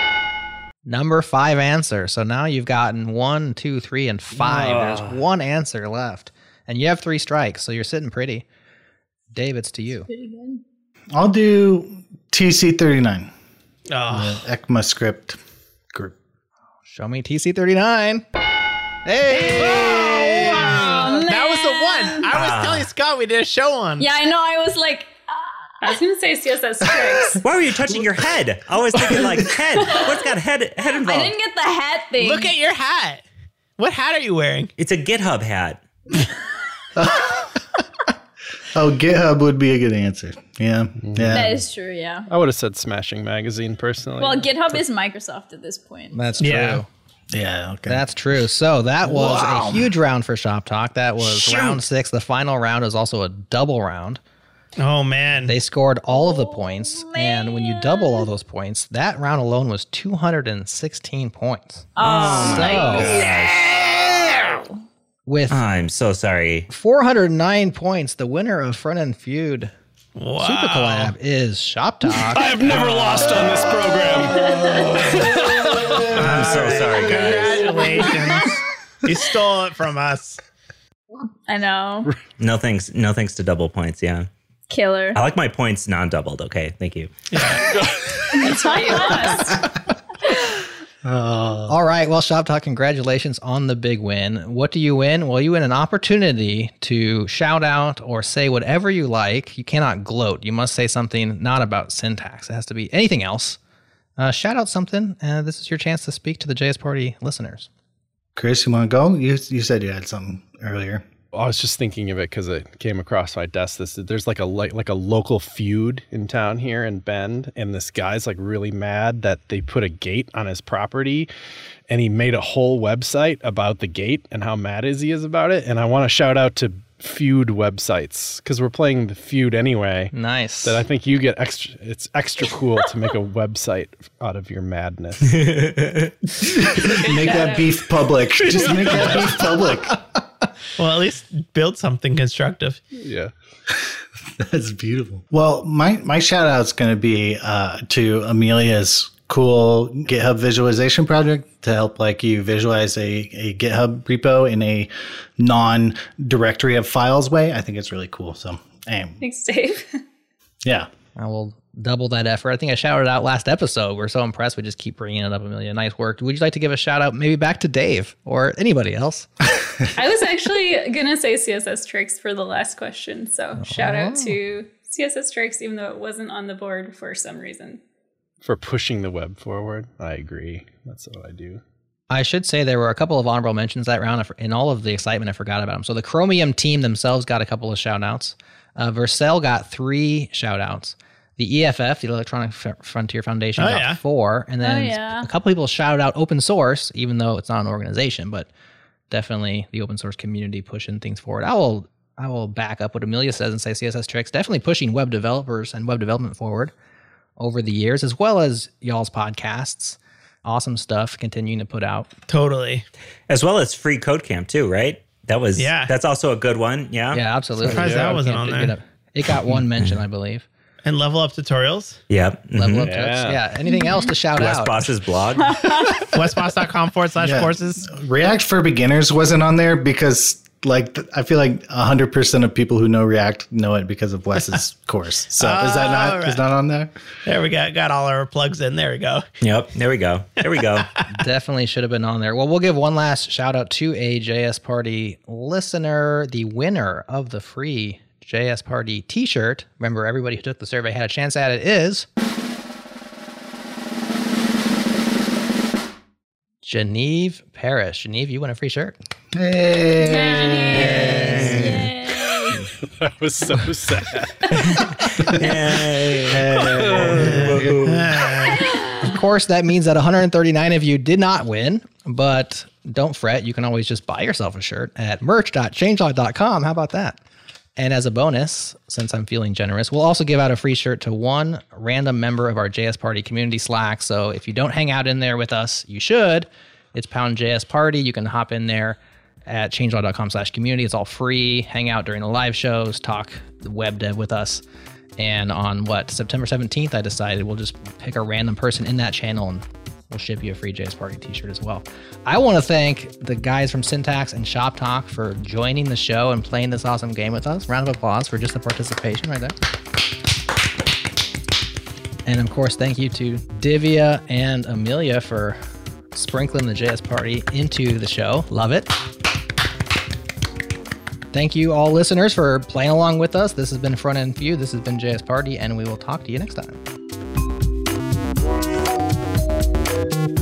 Number five answer. So now you've gotten one, two, three, and five. There's one answer left, and you have three strikes, so you're sitting pretty. Dave, it's to you. I'll do TC39. Oh, ECMAScript group. Show me TC39. Oh, Hey! Oh, that was the one. I was telling Scott we did a show on. Yeah, I know. I was like, I was going to say CSS tricks. Why were you touching your head? I was thinking like head. What's got head head I involved? didn't get the hat thing. Look at your hat. What hat are you wearing? It's a GitHub hat. Oh, GitHub would be a good answer. Yeah. that Yeah. is true. Yeah. I would have said Smashing Magazine personally. Well, GitHub is Microsoft at this point. That's true. Yeah. Yeah. Okay. That's true. So that was a huge round for Shop Talk. That was round six. The final round is also a double round. Oh man. They scored all of the points, and when you double all those points, that round alone was 216 points. Oh, So, with I'm so sorry. 409 points, the winner of Front End Feud wow. Super Collab is Shop Talk. I have never lost on this program. I'm so sorry, guys. Congratulations. you stole it from us. Oh. I know. No thanks. No thanks to double points. Yeah, Killer. I like my points non-doubled. Okay, thank you. That's why you lost. All right. Well, Shop Talk, congratulations on the big win. What do you win? Well, you win an opportunity to shout out or say whatever you like. You cannot gloat. You must say something not about syntax. It has to be anything else. Uh, shout out something. Uh, this is your chance to speak to the JS Party listeners. Chris, you want to go? You, you said you had something earlier. I was just thinking of it because it came across my desk. This there's like a like, like a local feud in town here in Bend, and this guy's like really mad that they put a gate on his property, and he made a whole website about the gate and how mad is he is about it. And I want to shout out to feud websites because we're playing the feud anyway. Nice. That I think you get extra. It's extra cool to make a website out of your madness. Make that beef public. Just make that beef public. Well, at least build something constructive. Yeah. That's beautiful. Well, my my shout out's going to be uh, to Amelia's cool GitHub visualization project to help like you visualize a, a GitHub repo in a non directory of files way. I think it's really cool. So, um, Thanks, Dave. yeah. I will double that effort. I think I shouted out last episode. We're so impressed. We just keep bringing it up, Amelia. Nice work. Would you like to give a shout out maybe back to Dave or anybody else? I was actually gonna say CSS tricks for the last question, so shout out to CSS tricks, even though it wasn't on the board for some reason. For pushing the web forward, I agree. That's what I do. I should say there were a couple of honorable mentions that round. In all of the excitement, I forgot about them. So the Chromium team themselves got a couple of shout outs. Uh, Vercel got three shout outs. The EFF, the Electronic Fr- Frontier Foundation, Oh, got yeah. four. And then Oh, yeah. a couple people shout out open source, even though it's not an organization, but definitely the open source community pushing things forward. I will I will back up what Amelia says and say CSS tricks definitely pushing web developers and web development forward over the years, as well as y'all's podcasts. Awesome stuff continuing to put out. Totally. as well as free code camp too, right? That was Yeah. That's also a good one. Yeah. Yeah, absolutely. Surprised that wasn't Can't on pick it there. up. It got one mention, I believe. And level up tutorials. Yep. mhm. Level up tips. Yeah. Yeah. Anything else to shout West out? Boss's blog. Westboss.com forward slash Yeah. courses. React for beginners wasn't on there because like th- I feel like 100% of people who know React know it because of Wes's course. So, is that not is not on there? There we go. Got all our plugs in. There we go. yep. There we go. There we go. Definitely should have been on there. Well, we'll give one last shout out to a JS Party listener, the winner of the free JS Party t shirt. Remember, everybody who took the survey had a chance at it is. Genevieve Parrish. Genevieve, you win a free shirt. That was so sad. Of course, that means that 139 of you did not win, but don't fret. You can always just buy yourself a shirt at merch.changelog.com. How about that? And as a bonus, since I'm feeling generous, we'll also give out a free shirt to one random member of our JS Party community Slack. So if you don't hang out in there with us, you should. It's pound JS Party. You can hop in there at changelog.com slash community. It's all free. Hang out during the live shows, talk web dev with us. And on what, September 17th, I decided we'll just pick a random person in that channel and we'll ship you a free JS Party t shirt as well. I want to thank the guys from Syntax and Shop Talk for joining the show and playing this awesome game with us. Round of applause for just the participation right there. And of course, thank you to Divya and Amelia for sprinkling the JS Party into the show. Love it. Thank you, all listeners, for playing along with us. This has been Front End View. This has been JS Party, and we will talk to you next time.